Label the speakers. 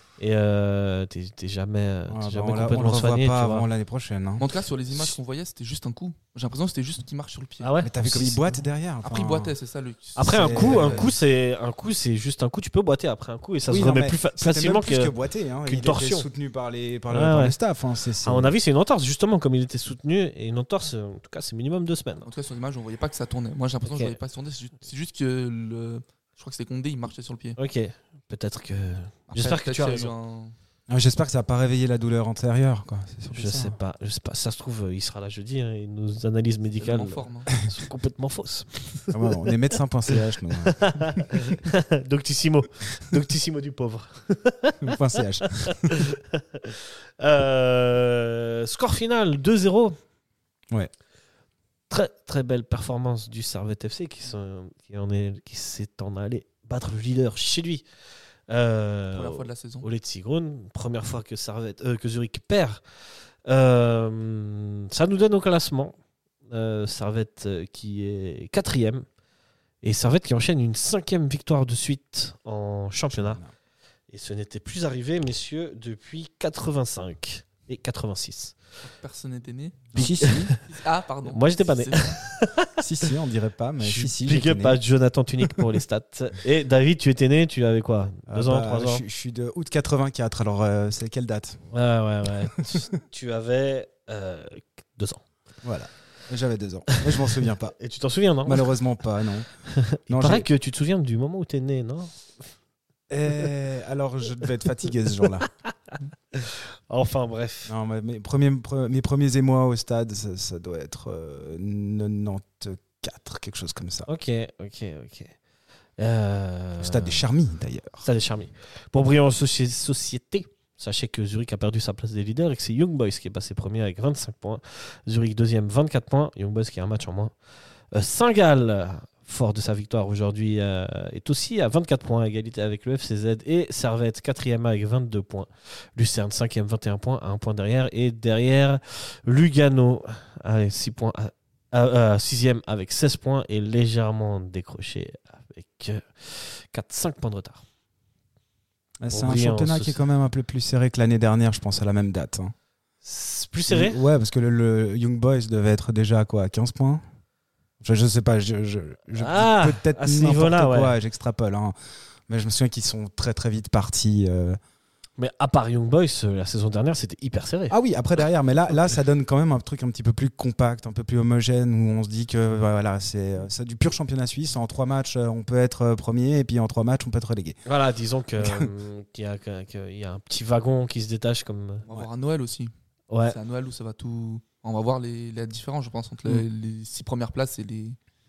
Speaker 1: et euh, t'es t'es jamais, euh,
Speaker 2: Ouais,
Speaker 1: t'es
Speaker 2: bah,
Speaker 1: jamais
Speaker 2: on, la- on le
Speaker 1: complètement
Speaker 2: revoit
Speaker 1: soigné.
Speaker 2: pas
Speaker 1: tu vois.
Speaker 2: avant l'année prochaine. hein.
Speaker 3: Mais en tout cas, sur les images qu'on voyait, c'était juste un coup. J'ai l'impression que c'était juste qu'il marche sur le pied.
Speaker 1: Ah ouais.
Speaker 2: Mais t'as vu comme il boite derrière. enfin.
Speaker 3: Après, il boitait, c'est ça le.
Speaker 1: Après un
Speaker 2: C'est- euh,
Speaker 1: coup, un coup c'est un coup c'est juste un coup. Tu peux boiter après un coup et ça
Speaker 2: Oui,
Speaker 1: se
Speaker 2: non,
Speaker 1: remet
Speaker 2: mais
Speaker 1: plus fa-
Speaker 2: c'était même
Speaker 1: facilement
Speaker 2: plus
Speaker 1: que.
Speaker 2: boiter. hein.
Speaker 1: qu'une
Speaker 2: Il était
Speaker 1: torsion.
Speaker 2: soutenu par les par,
Speaker 1: Ouais,
Speaker 2: le, par
Speaker 1: ouais.
Speaker 2: le staff. hein. C'est- c'est-
Speaker 1: À mon avis c'est une entorse justement comme il était soutenu et une entorse en tout cas c'est minimum deux semaines.
Speaker 3: En tout cas, sur l'image, on voyait pas que ça tournait. Moi, j'ai l'impression que
Speaker 1: Ok.
Speaker 3: je voyais pas que ça tourner. C'est juste, c'est juste que le. Je crois que c'était Condé, il marchait sur le pied.
Speaker 1: Ok. Peut-être que
Speaker 3: Après,
Speaker 1: J'espère que
Speaker 3: peut-être
Speaker 1: tu as
Speaker 3: qu'il y a eu un-
Speaker 2: Ah, J'espère que ça n'a pas réveillé la douleur antérieure. quoi. C'est surtout
Speaker 1: Je
Speaker 2: ça. hein.
Speaker 1: sais pas, je sais pas. Ça se trouve, euh, il sera là jeudi hein, et nos analyses médicales
Speaker 3: en forme. hein.
Speaker 1: euh, sont complètement fausses.
Speaker 2: Ah, ouais, on est médecin.ch. nous, hein.
Speaker 1: Doctissimo, Doctissimo du pauvre.
Speaker 2: hein. Point .ch.
Speaker 1: Euh, score final 2-0.
Speaker 2: Ouais.
Speaker 1: Très très belle performance du Servette FC qui, sont- qui en est, qui s'est en allé battre le leader chez lui. Euh,
Speaker 3: Première fois de la saison.
Speaker 1: au Letzigrun. Première fois que, Servette, euh, que Zurich perd. Euh, ça nous donne au classement. Euh, Servette euh, qui est quatrième. Et Servette qui enchaîne une cinquième victoire de suite en championnat. Et ce n'était plus arrivé, messieurs, depuis 85 et 86.
Speaker 3: Personne n'était né.
Speaker 2: Si, si,
Speaker 3: Ah, pardon.
Speaker 1: Moi, j'étais pas né.
Speaker 3: C'est-
Speaker 2: si, si, on dirait pas, mais si, si.
Speaker 1: Big
Speaker 2: j'étais
Speaker 1: up
Speaker 2: né.
Speaker 1: à Jonathan Tunic pour les stats. Et David, tu étais né, tu avais quoi
Speaker 2: Ah,
Speaker 1: Deux ans,
Speaker 2: bah,
Speaker 1: trois ans
Speaker 2: je, je suis de août 84, alors euh, c'est quelle date
Speaker 1: Ouais, ouais, ouais. tu, tu avais euh, deux ans.
Speaker 2: Voilà. J'avais deux ans. Mais je m'en souviens pas.
Speaker 1: Et tu t'en souviens, non
Speaker 2: Malheureusement pas, non.
Speaker 1: Il
Speaker 2: Non,
Speaker 1: paraît
Speaker 2: j'ai-
Speaker 1: que tu te souviens du moment où t'es né, non
Speaker 2: Eh, alors je devais être fatigué ce jour-là.
Speaker 1: Enfin bref.
Speaker 2: Non, mais mes premiers, pre- mes premiers émois au stade, ça, ça doit être euh, 94, quelque chose comme ça.
Speaker 1: Ok, ok, ok. Euh,
Speaker 2: Au stade des Charmilles d'ailleurs.
Speaker 1: Stade des Charmilles. Pour Brillant Soci- Société, sachez que Zurich a perdu sa place des leaders et que c'est Young Boys qui est passé premier avec 25 points. Zurich deuxième, 24 points. Young Boys qui a un match en moins. Euh, Saint-Gall, euh, fort de sa victoire aujourd'hui, euh, est aussi à 24 points, à égalité avec le FCZ. Et Servette, quatrième avec 22 points. Lucerne, cinquième, 21 points, à un point derrière. Et derrière, Lugano, à 6 points. à- à- à sixième avec 16 points et légèrement décroché avec 4-5 points de retard.
Speaker 2: Ah, C'est un
Speaker 1: Brillant,
Speaker 2: championnat
Speaker 1: ce-
Speaker 2: qui est quand même un peu plus serré que l'année dernière, je pense, à la même date. hein.
Speaker 1: C'est Plus serré
Speaker 2: Ouais, parce que le, le Young Boys devait être déjà à quoi à 15 points je, je sais pas, je, je, je-
Speaker 1: Ah,
Speaker 2: peut-être
Speaker 1: à ce
Speaker 2: n'importe
Speaker 1: niveau-là,
Speaker 2: quoi, j'extrapole. hein. Mais je me souviens qu'ils sont très très vite partis. euh,
Speaker 1: Mais à part Young Boys, euh, la saison dernière, c'était hyper serré.
Speaker 2: Ah oui, après derrière, mais là, là, ça donne quand même un truc un petit peu plus compact, un peu plus homogène, où on se dit que voilà, c'est euh, ça du pur championnat suisse. En trois matchs, euh, on peut être euh, premier, et puis en trois matchs, on peut être relégué.
Speaker 1: Voilà, disons que, euh, qu'il y, a- que- qu'il y a un petit wagon qui se détache comme. euh,
Speaker 3: On va voir à Noël aussi.
Speaker 1: Ouais.
Speaker 3: C'est à Noël où ça va tout. On va voir les, la différence, je pense, entre les,
Speaker 1: Mm.
Speaker 3: les six premières places et les.